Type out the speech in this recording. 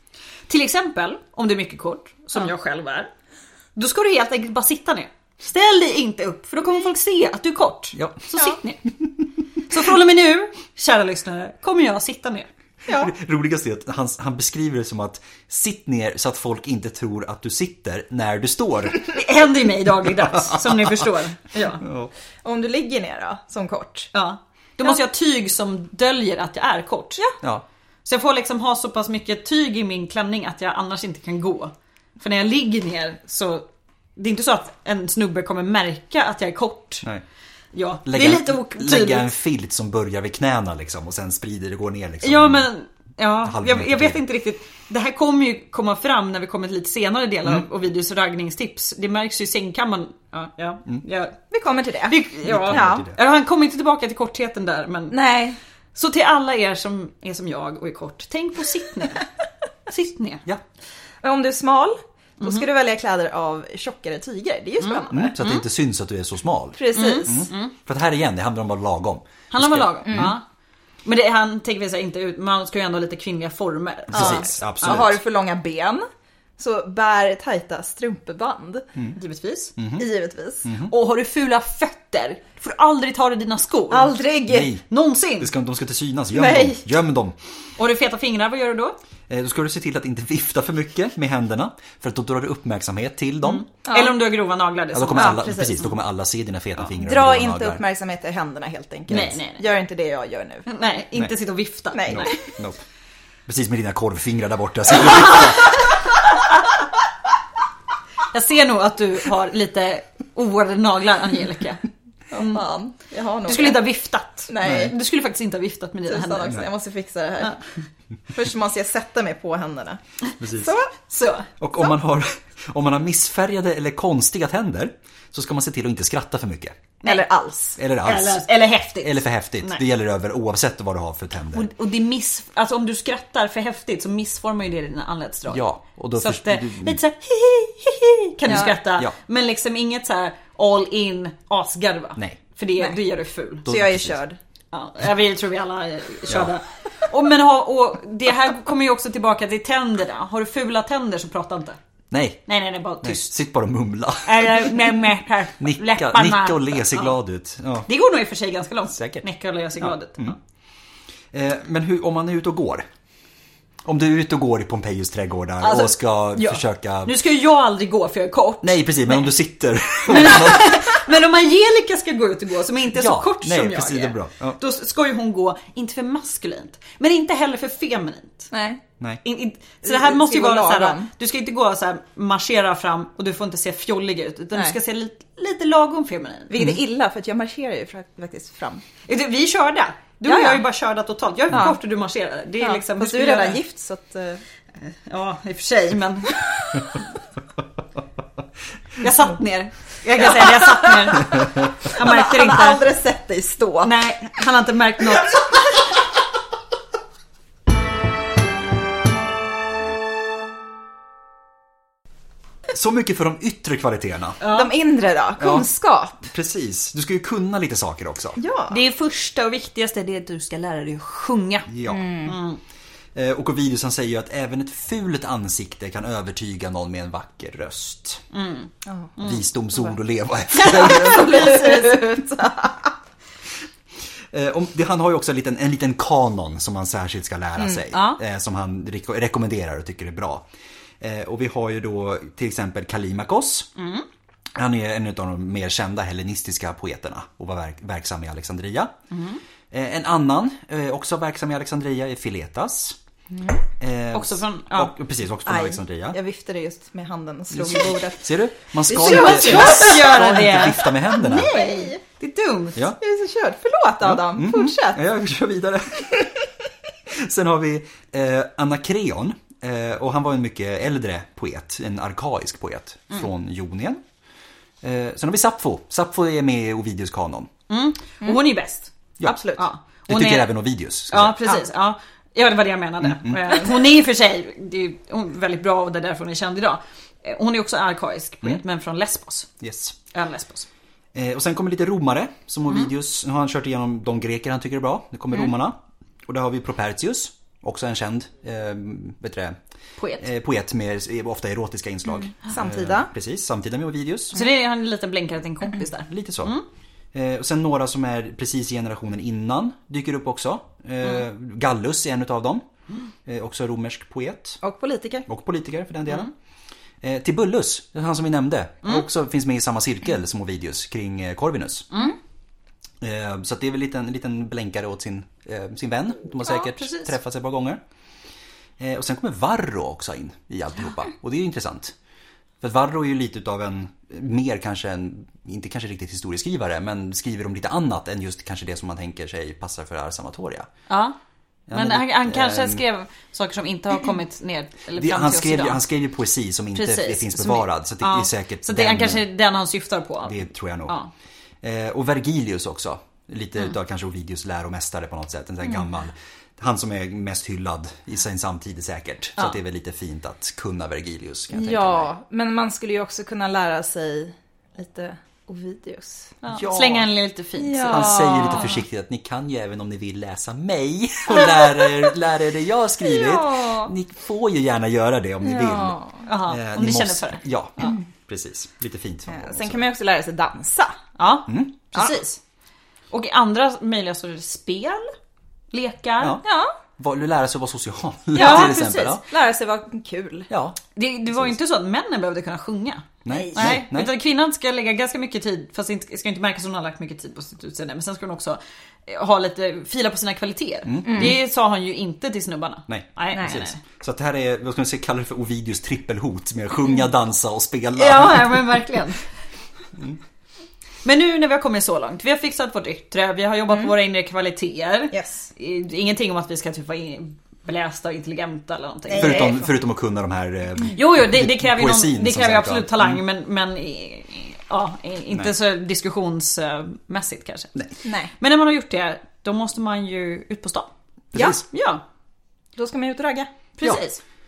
Till exempel, om du är mycket kort, som jag själv är. Då ska du helt enkelt bara sitta ner. Ställ dig inte upp för då kommer folk se att du är kort. Ja. Så sitt ner. Så från och med nu, kära lyssnare, kommer jag sitta ner. Ja. Roligast är att han, han beskriver det som att sitt ner så att folk inte tror att du sitter när du står. Det händer ju mig dagligdags, som ni förstår. Ja. Och om du ligger ner då, som kort. Ja. Då måste jag ha tyg som döljer att jag är kort. Ja. Så jag får liksom ha så pass mycket tyg i min klänning att jag annars inte kan gå. För när jag ligger ner så det är inte så att en snubbe kommer märka att jag är kort. Nej. Ja, Lägga, det är lite lägga en otydligt. filt som börjar vid knäna liksom och sen sprider det och går ner liksom. Ja men, ja, halv jag, meter jag vet till. inte riktigt. Det här kommer ju komma fram när vi kommer till lite senare delar Mm. av Ovidius raggningstips. Det märks ju i sängkammaren. Ja, ja, ja. Vi kommer till det. Vi- Mm. ja. kommer till det. ja. Han kommer inte tillbaka till kortheten där men Nej, Så till alla er som är som jag och är kort, tänk på sitt ner. sitt ner. Ja. men om du är smal, då Mhm. ska du välja kläder av tjockare tyger. Det är ju spännande. Mm, så att det inte syns att du är så smal. Precis. Mm. För att här igen, det handlar om att vara lagom. Handlar om att Du ska- lagom. Ja. Men det, han tänker väl så här, inte ut, man ska ju ändå ha lite kvinnliga Mm. former. Alltså, Precis, Ja, absolut. har du för långa ben, så bär tajta strumpeband. Mm. Givetvis. Givetvis. Och har du fula fötter, då får du aldrig ta dig dina skor. Aldrig! Nej, Någonsin! det ska, de ska inte synas. Göm Nej. dem. Göm dem. Och har du feta fingrar, vad gör du då? Eh, Då ska du se till att inte vifta för mycket med händerna. För att då drar du uppmärksamhet till dem. Eller om du har grova naglar. Ja, då, kommer ja, alla, precis. precis. då kommer alla se dina feta fingrar. och Dra dina inte naglar. uppmärksamhet i händerna helt enkelt. Nej, nej, nej. Gör inte det jag gör nu. Nej, inte Nej. sitta och vifta. Nej. Nope, nope. Precis med dina korvfingrar där borta. Så jag- Jag ser nog att du har lite oordnade naglar, Angelica. Mm. Fan, jag har nog Du skulle inte det. ha viftat. Nej. Du skulle faktiskt inte ha viftat med dina Tusan händer. också, jag måste fixa det här. Först måste jag sätta mig på händerna. Precis. Så, Så. Och om man, har, om man har missfärgade eller konstiga tänder så ska man se till att inte skratta för mycket. eller alls. Eller alls. Eller, Eller, eller häftigt. för häftigt. Nej. Det gäller över oavsett vad du har för tänder. Och, och det miss, alltså om du skrattar för häftigt så missformar ju det dina anletsdrag. Ja, och då så att, först- eh, lite såhär hihi, hihi kan Ja. du skratta. Ja. Men liksom inget så här all in asgarva. Nej. För det, Nej. då gör du ful. Då- Så jag är precis. körd. Ja, jag vill, tror vi alla eh, körda. Och, men ha, och det här kommer ju också tillbaka till tänderna. Har du fula tänder så prata inte. Nej. Nej, nej, nej, bara Nej. tyst. Sitt bara och mumla. Eller med, med här, Nicka, Äh, läpparna. nicka och le, se Ja. glad ut. Ja. Det går nog i och för sig ganska långt. Säkert. Mm. Nicka och le sig glad ut. Ja. Eh, Men hur, om man är ute och går? Om du är ute och går i Pompejus trädgårdar Alltså, och ska ja. försöka... Nu ska ju jag aldrig gå för jag är kort. Nej precis, men om du sitter... Men om Angelica ska gå ut och gå som inte är Ja, så kort nej, som jag precis, är. det är bra. Ja. Då ska ju hon gå, inte för maskulint, men inte heller för feminint. Nej. Nej. In, in, så det här Det måste ju ska gå vara såhär, lagom. du ska inte gå såhär marschera fram och du får inte se fjollig ut utan Nej. du ska se lite, lite lagom feminin. Vi, Vilket är illa för att jag marscherar ju fra- faktiskt fram. vi är körda. Du och Ja, ja. jag är ju bara körda totalt. Jag är Ja. kort och du marscherar. Det är Ja, liksom, fast hur du är skulle jag redan göra? gift så att... eh, Ja, i och för sig men. Jag satt ner. Jag kan säga det, jag satt ner. Han märkte det Han har inte. aldrig sett dig stå. Nej, han har inte märkt något. Så mycket för de yttre kvaliteterna. De inre då? Kunskap? Precis, du ska ju kunna lite saker också. Ja. Det är första och viktigaste, det är att du ska lära dig att sjunga. Ja. Eh, Och Ovidius han säger ju att även ett fult ansikte kan övertyga någon med en vacker röst. Visdomsord att leva efter. Eh, om- det- han har ju också en liten, en liten kanon som han särskilt ska lära sig. Mm, ja. eh, Som han reko- rekommenderar och tycker är bra. Eh, Och vi har ju då till exempel Kalimakos. Mm. Han är en av de mer kända hellenistiska poeterna och var verk- verksam i Alexandria. Mm. Eh, En annan, eh, också verksam i Alexandria, är Filetas. Eh, Mm. Också från- ja. och, precis, också från Alexandria. jag viftade just med handen och slog i bordet. Ser du? Man ska Jag inte, man ska göra ska inte det. vifta med händerna. Nej, Det är dumt. Ja. Mm-hmm. jag är så körd. Förlåt Adam, fortsätt. Ja, jag kör vidare. Sen har vi eh, Anakreon. Eh, och han var en mycket äldre poet, en arkaisk poet Mm. från Jonien. Eh, sen har vi Sappho. Sappho är med i Ovidius kanon. Och hon är ju bäst. Ja. Absolut. Ja. Det Hon tycker är- även Ovidius. ska Ja, precis. Ja. ja, det var det jag menade. Mm, Eh, Hon är i och för sig det är ju- hon är väldigt bra och det är därför hon är känd idag. Eh, Hon är också arkaisk Mm. poet, men från Lesbos. säga. Yes. Ön Lesbos. Eh, och sen kommer lite romare som Mm. Ovidius. Nu har han kört igenom de greker han tycker är bra. Nu kommer romarna. Och där har vi Propertius. Också en känd eh, vet du det, Poet. Mm. eh, poet med ofta erotiska inslag. Eh, Samtida. Precis, samtida med Ovidius. Så det är han en liten blänkare till en kompis där. Lite så. Eh, och sen några som är precis i generationen innan dyker upp också. Eh, Gallus är en utav dem. Eh, också romersk poet. Och politiker. Och politiker för den delen. Eh, Tibullus, han som vi nämnde, också finns med i samma cirkel som Ovidius kring eh, Corvinus. Eh, så att det är väl lite en liten blänkare åt sin, eh, sin vän. De har Ja, säkert precis. träffats ett par gånger. Eh, och sen kommer Varro också in i alltihopa. Och det är ju intressant. För att Varro är ju lite utav en, mer kanske en, inte kanske riktigt historieskrivare, men skriver om lite annat än just kanske det som man tänker sig passar för Ars Amatoria. Ja. men Men det- han, han kanske ehm, skrev saker som inte har kommit ner eller Det, fram han, till skrev, oss ju- idag. han skrev ju poesi som inte det finns Som- bevarad. Så att det ja. är säkert Så det den- han kanske är den han syftar på. Det tror jag nog. Ja. Mm. Eh, och Vergilius också. Lite utav kanske Ovidius läromästare på något sätt. En sån här gammal. Han som är mest hyllad i sin samtid säkert. Så att det är väl lite fint att kunna Vergilius kan jag tänka mig. Ja, men man skulle ju också kunna lära sig lite Ovidius. Ja. Ja. Slänga en lite fint. Ja. Ja. Han säger lite försiktigt att ni kan ju även om ni vill läsa mig och lära er, lära er det jag har skrivit. Ja. Ni får ju gärna göra det om ni Ja. vill. Aha, Eh, om ni känner måste- för det. Mm. Ja, precis. Lite fint. från honom Sen också. kan man ju också lära sig dansa. Ja, Mm. precis. Och i andra möjliga så är det spel, lekar. Ja. Ja, Vad- Lära sig att vara social Ja, till precis. exempel. Ja, lära sig vara kul. ja. Det, det var ju inte så att männen behövde kunna sjunga. Nej, Nej, utan kvinnan ska lägga ganska mycket tid, fast inte, ska inte märkas att hon har lagt mycket tid på sitt utseende. Men sen ska hon också eh, ha lite, fila på sina kvaliteter. Mm. Det sa han ju inte till snubbarna. Nej, nej, nej, Precis. nej. Så att det här är, vad ska man säga, kalla det för Ovidius trippelhot med att sjunga, dansa och spela. Mm. Ja, ja, men verkligen. Men nu när vi har kommit så långt, vi har fixat vårt yttre, vi har jobbat på våra inre kvaliteter. Yes. I- Ingenting om att vi ska typ vara in- belästa och intelligenta eller någonting. Förutom, förutom att kunna de här... eh, Jo, jo, det, det kräver ju Poesin, någon, det som kräver ju sagt, absolut ja. Mm. talang men, men i- i- ja, i- inte Nej. så diskussionsmässigt kanske. Nej. Men när man har gjort det, då måste man ju ut på stan. Precis. Ja, Då ska man ut och ragga. precis.